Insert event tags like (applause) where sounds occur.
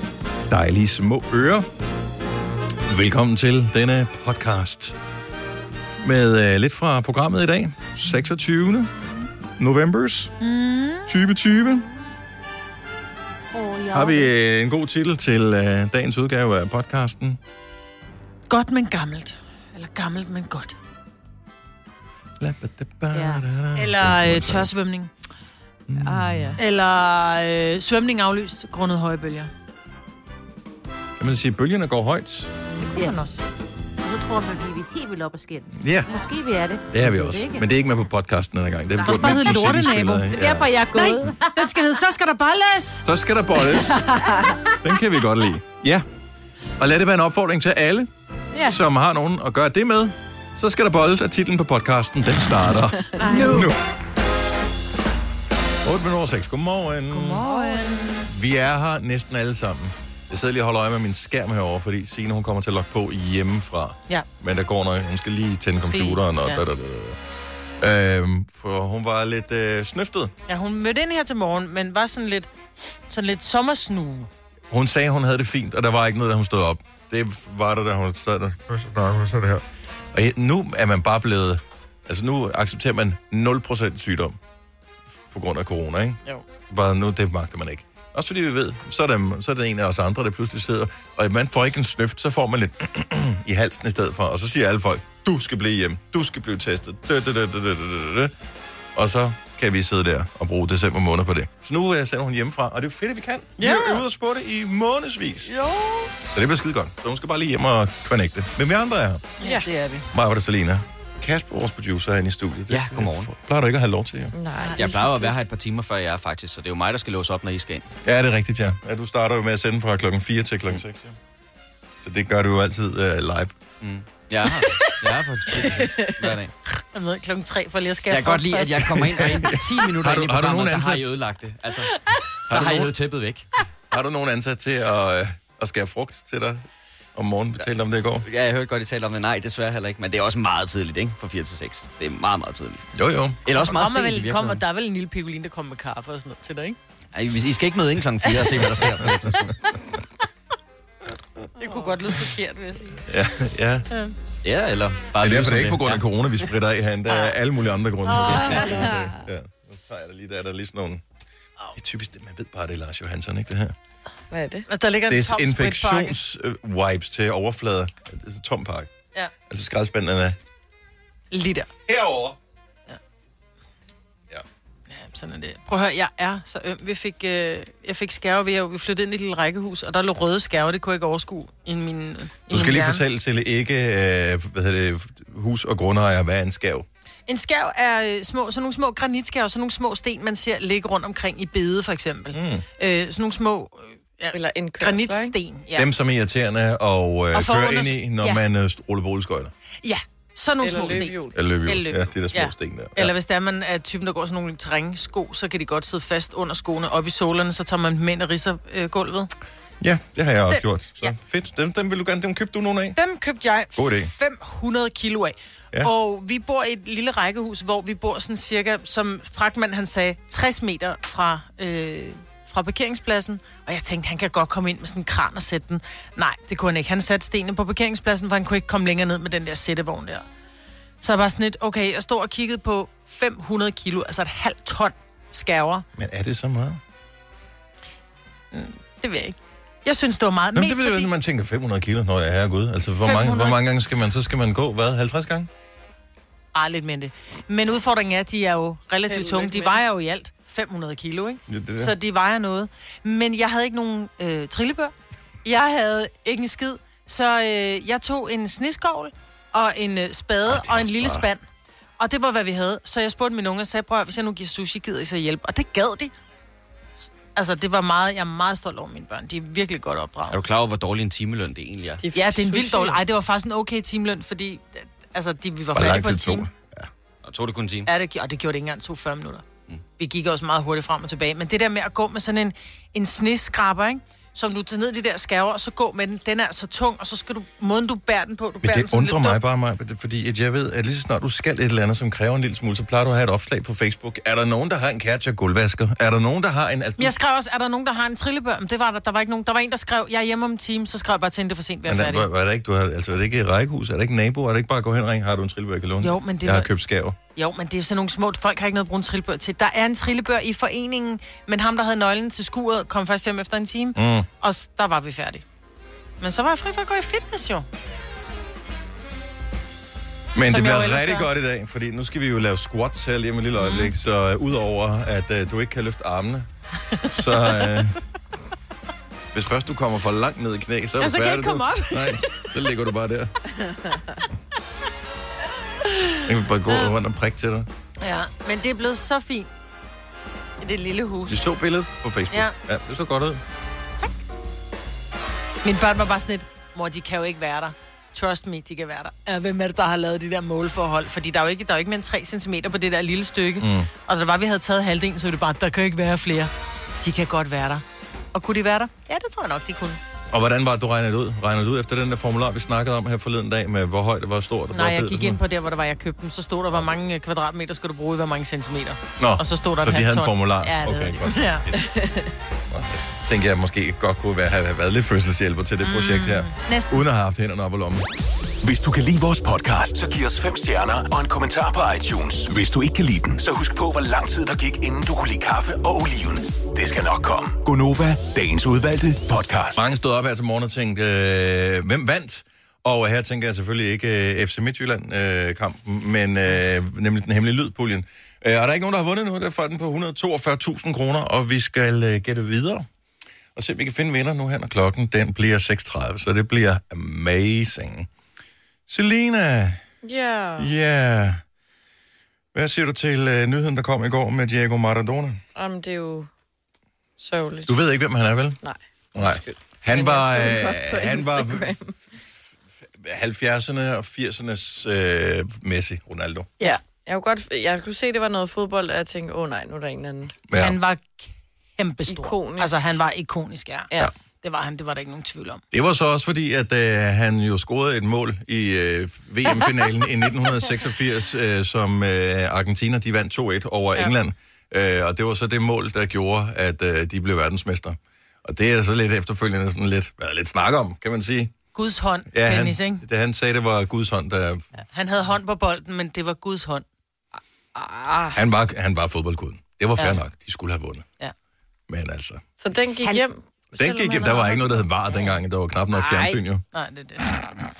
dejlige små ører. Velkommen til denne podcast med uh, lidt fra programmet i dag. 26. novembers Mm. 2020. Oh, ja. Har vi øh, en god titel til uh, dagens udgave af podcasten? Godt, men gammelt. Eller gammelt, men godt. Ja. Eller øh, tørsvømning. Ah, ja. Eller øh, svømning aflyst grundet høje bølger. Kan man sige, bølgerne går højt? Det kunne Ja. man også. Og så tror man, at vi er helt vildt op og skændes. Ja, Måske vi er det. det er vi Jeg også. ikke. Men det er ikke med på podcasten denne gang. Det er gjort, Bare mens hedde musikken Lortenabo. Det er derfor, jeg er gået. Nej, den skal hedde, så skal der bolles. Så skal der bolles. (laughs) Den kan vi godt lide. Ja. Og lad det være en opfordring til alle, Ja. som har nogen at gøre det med. Så skal der bolles, og titlen på podcasten, den starter (laughs) Nu. nu. 8 minutter 6. Godmorgen. Godmorgen. Vi er her næsten alle sammen. Jeg sidder lige og holder øje med min skærm herovre, fordi Signe hun kommer til at logge på hjemmefra. Ja. Men der går noget. Hun skal lige tænde computeren. Og ja. da, da, da, da. Øhm, for hun var lidt øh, snøftet. Ja, hun mødte ind her til morgen, men var sådan lidt, sådan lidt sommersnue. Hun sagde, hun havde det fint, og der var ikke noget, da hun stod op. Det var der, da hun sad der. Så det her. Og nu er man bare blevet... Altså nu accepterer man 0% sygdom på grund af corona, ikke? Jo. Bare nu, det magter man ikke. Også fordi vi ved, så er, der, så er der en af os andre, der pludselig sidder, og man får ikke en snøft, så får man lidt (clears throat) i halsen i stedet for, og så siger alle folk, du skal blive hjem, du skal blive testet, dø, dø, dø, dø, dø, dø, dø. og så kan vi sidde der og bruge december måned på det. Så nu uh, sender hun hjemmefra, og det er jo fedt, at vi kan. Vi Ja. har øvet os på det i månedsvis. Jo. Så det bliver skide godt. Så hun skal bare lige hjem og connecte. Men vi andre er her. Ja, det er vi. Maja og Selena. Kasper, vores producer, er inde i studiet. Ja, godmorgen. Det plejer du ikke at have lov til, jo. Nej. Jeg plejer jo at være her et par timer før jeg er faktisk, så det er jo mig, der skal låse op, når I skal ind. Ja, det er rigtigt, ja. ja. Du starter jo med at sende fra klokken 4 til klokken 6, ja. Så det gør du jo altid uh, live. Mm. Jeg er her. Jeg er for hver dag. Jeg ved klokken tre for lige at skære Jeg kan godt lide, at jeg kommer ind og ind 10 (laughs) minutter Har du- ind i har du nogen så har ansat? I ødelagt det. Altså, Har du har I nogen- tæppet væk. Har du nogen ansat til at, uh, at skære frugt til dig om morgenen? Vi talte om det i går. Ja, jeg hørte godt, I talte om det. Nej, desværre heller ikke. Men det er også meget tidligt, ikke? Fra 4 til 6. Det er meget, meget tidligt. Jo, jo. Eller også Der meget sent vel, kommer, der er vel en lille pigolin, der kommer med kaffe og sådan noget til dig, ikke? Ej, I skal ikke møde ind klokken 4 og se, hvad der sker på det tidspunkt. (laughs) Det kunne godt lyde forkert, vil jeg sige. Ja, ja. Ja, eller bare Det er derfor, det er ikke på grund af Ja. corona, vi spritter af herinde. Der er alle mulige andre grunde. Ja. Nu tager jeg da lige, der er der lige sådan nogle... Det er typisk, det- man ved bare, det er Lars Johansson, ikke det her? Hvad er det? Der ligger en tom spritpakke. Desinfektions-wipes til overflader. Det er så tom pakke. Ja. Altså skraldespanden er Lige der. herovre. Sådan er det. Prøv at høre, jeg er så øm. Vi fik, øh, jeg fik skærve ved, at vi flyttede ind i et lille rækkehus, og der lå røde skærve, det kunne jeg ikke overskue i min Du min skal lige hjerne. fortælle til ikke øh, hvad hedder det, hus- og grundejer, hvad er en skav? En skærv er øh, små, sådan nogle små granitskærve, sådan nogle små sten, man ser ligge rundt omkring i bede, for eksempel. Mm. Øh, sådan nogle små øh, ja, Eller en kørsler, granitsten. Ja. Dem, som er irriterende og, øh, Og under- ind i, når Ja. man øh, ruller boligskøjter. ja, sådan nogle Eller små sten. løbehjul. Eller løbehjul. Eller Ja, løbehjul. de der små Ja. sten der. Eller hvis der er man er typen, der går sådan nogle terrænsko, så kan de godt sidde fast under skoene op i solerne, så tager man dem ind og ridser øh, gulvet. Ja, det har jeg også Den- gjort. Så ja. fedt. Dem, dem vil du gerne, dem købte du nogle af? Dem købte jeg God idé. 500 kilo af. Ja. Ja. Og vi bor i et lille rækkehus, hvor vi bor sådan cirka, som fragtmand han sagde, 60 meter fra, øh, fra parkeringspladsen. Og jeg tænkte, han kan godt komme ind med sådan en kran og sætte den. Nej, det kunne han ikke. Han satte stenene på parkeringspladsen, for han kunne ikke komme længere ned med den der sættevogn der. Så jeg var sådan lidt, okay, jeg stod og kiggede på 500 kilo, altså et halvt ton skærver. Men er det så meget? Det ved jeg ikke. Jeg synes, det var meget. Nå, men mest det ved jeg, fordi... når man tænker 500 kilo, når jeg er gud. Altså, hvor mange, 500? hvor mange gange skal man, så skal man gå, hvad, 50 gange? Ah, lidt mindre. Men udfordringen er, at de er jo relativt tunge. De vejer jo i alt 500 kilo, ikke? Ja, det er det. Så de vejer noget. Men jeg havde ikke nogen øh, trillebør. Jeg havde ikke en skid. Så øh, jeg tog en sniskovl og en øh, spade Ej, det er og en lille bare- spand. Og det var, hvad vi havde. Så jeg spurgte mine unge og sagde, prøv at, hvis jeg nu giver sushi, gider I så hjælp? Og det gad de. Altså, det var meget, jeg er meget stolt over mine børn. De er virkelig godt Er opdraget. du klar over, hvor dårlig en timeløn det egentlig er? De Ja, det er en vildt dårlig. Ej, det var faktisk en okay timeløn, fordi altså, de, vi var færdige på en time. det? Og tog det kun en time? Ja, det, og det gjorde det ikke engang, det tog 40 minutter. Vi gik også meget hurtigt frem og tilbage. Men det der med at gå med sådan en, en sneskraber, ikke? som du tager ned i de der skærver, og så gå med den. Den er så tung, og så skal du, måden du bærer den på, du Men bærer den det sådan undrer mig bare, mig, fordi at jeg ved, at lige så snart du skal et eller andet, som kræver en lille smule, så plejer du at have et opslag på Facebook. Er der nogen, der har en Katja gulvvasker? Er der nogen, der har en... Men jeg skrev også, er der nogen, der har en trillebør? Men det var der, der var ikke nogen. Der var en, der skrev, jeg er hjemme om en time, så skrev jeg bare til hende, det er for sent, vi er men, færdige. er, var det ikke, du har, altså, er det ikke et rækkehus? Er det ikke nabo? Er det ikke bare at gå hen og ringe? Har du en trillebør, jeg kan låne? Jo, men det Jeg har var- købt skæver. Jo, men det er sådan nogle små... Folk har ikke noget at bruge en trillebør til. Der er en trillebør i foreningen, men ham, der havde nøglen til skuret, kom først hjem efter en time, Mm. og der var vi færdige. Men så var jeg fri for at gå i fitness, jo. Men Som det bliver rigtig gør. godt i dag, fordi nu skal vi jo lave squats her lige om et lille øjeblik, Mhm. så uh, udover at uh, du ikke kan løfte armene, (laughs) så... Uh, hvis først du kommer for langt ned i knæ, så er Ja, du så kan jeg færdig. ikke komme op. Nej, så ligger du bare der. (laughs) Jeg kan bare gå rundt og prikke til dig. Ja, men det er blevet så fint. I det lille hus. Vi så billedet på Facebook. Ja. ja det så godt ud. Mine børn var bare sådan lidt, mor, de kan jo ikke være der. Trust me, de kan være der. Ja, hvem er det, der har lavet de der målforhold? Fordi der er jo ikke, der er jo ikke mere end 3 cm på det der lille stykke. Mm. Og da det var, vi havde taget halvdelen, så var det bare, der kan ikke være flere. De kan godt være der. Og kunne de være der? Ja, det tror jeg nok, de kunne. Og hvordan var det, du regnede det ud? Regnede du ud efter den der formular, vi snakkede om her forleden dag, med hvor højt det var stort? og Nej, jeg gik det ind på der, hvor der var, jeg købte dem. Så stod der, hvor mange øh, kvadratmeter skal du bruge i hvor mange centimeter. Nå, Og så stod der så de havde en ton. formular? Ja, det okay, godt. Ja. Tænker jeg måske godt kunne være, have været lidt fødselshjælper til det projekt her. Næsten. Uden at have haft hænderne op i lommen. Hvis du kan lide vores podcast, så giv os fem stjerner og en kommentar på iTunes. Hvis du ikke kan lide den, så husk på, hvor lang tid der gik, inden du kunne lide kaffe og oliven. Det skal nok komme. Gonova, dagens udvalgte podcast. Mange stod op her til morgen og tænkte, øh, hvem vandt? Og her tænker jeg selvfølgelig ikke øh, FC Midtjylland-kampen, øh, men øh, nemlig den hemmelige lydpuljen. Øh, og der er ikke nogen, der har vundet nu. Der får den på 142.000 kroner, og vi skal øh, gætte videre. Og se, om vi kan finde vinder nu her, når klokken den bliver 6.30. Så det bliver amazing. Selina, Ja, ja. Hvad siger du til øh, nyheden, der kom i går med Diego Maradona? jamen det er jo sørgeligt. Du ved ikke, hvem han er, vel? Nej. Nej. Undskyld. Han var, øh, han var Instagram. 70'erne og 80'ernes øh, Messi, Ronaldo. Ja, jeg kunne, godt, jeg kunne se, det var noget fodbold, og jeg tænkte, åh oh, nej, nu er der en anden. Ja. Han var kæmpestor. Ikonisk. Altså, han var ikonisk, ja. Ja. Det var han, det var der ikke nogen tvivl om. Det var så også fordi, at øh, han jo scorede et mål i øh, VM-finalen i (laughs) 1986, øh, som øh, Argentina de vandt 2-1 over ja. England. Øh, og det var så det mål, der gjorde, at øh, de blev verdensmester. Og det er så lidt efterfølgende sådan lidt, været lidt snak om, kan man sige. Guds hånd, Ja, han, Dennis, ikke? det, han sagde, det var Guds hånd, der... Han havde hånd på bolden, men det var Guds hånd. Ah, Han var, han var fodboldguden. Det var fair Ja. nok. De skulle have vundet. Ja. Men altså... så den gik Han- hjem? Den gik, der var ikke noget, der hed var dengang. Der var knap noget Nej. fjernsyn, jo. Nej, det er det.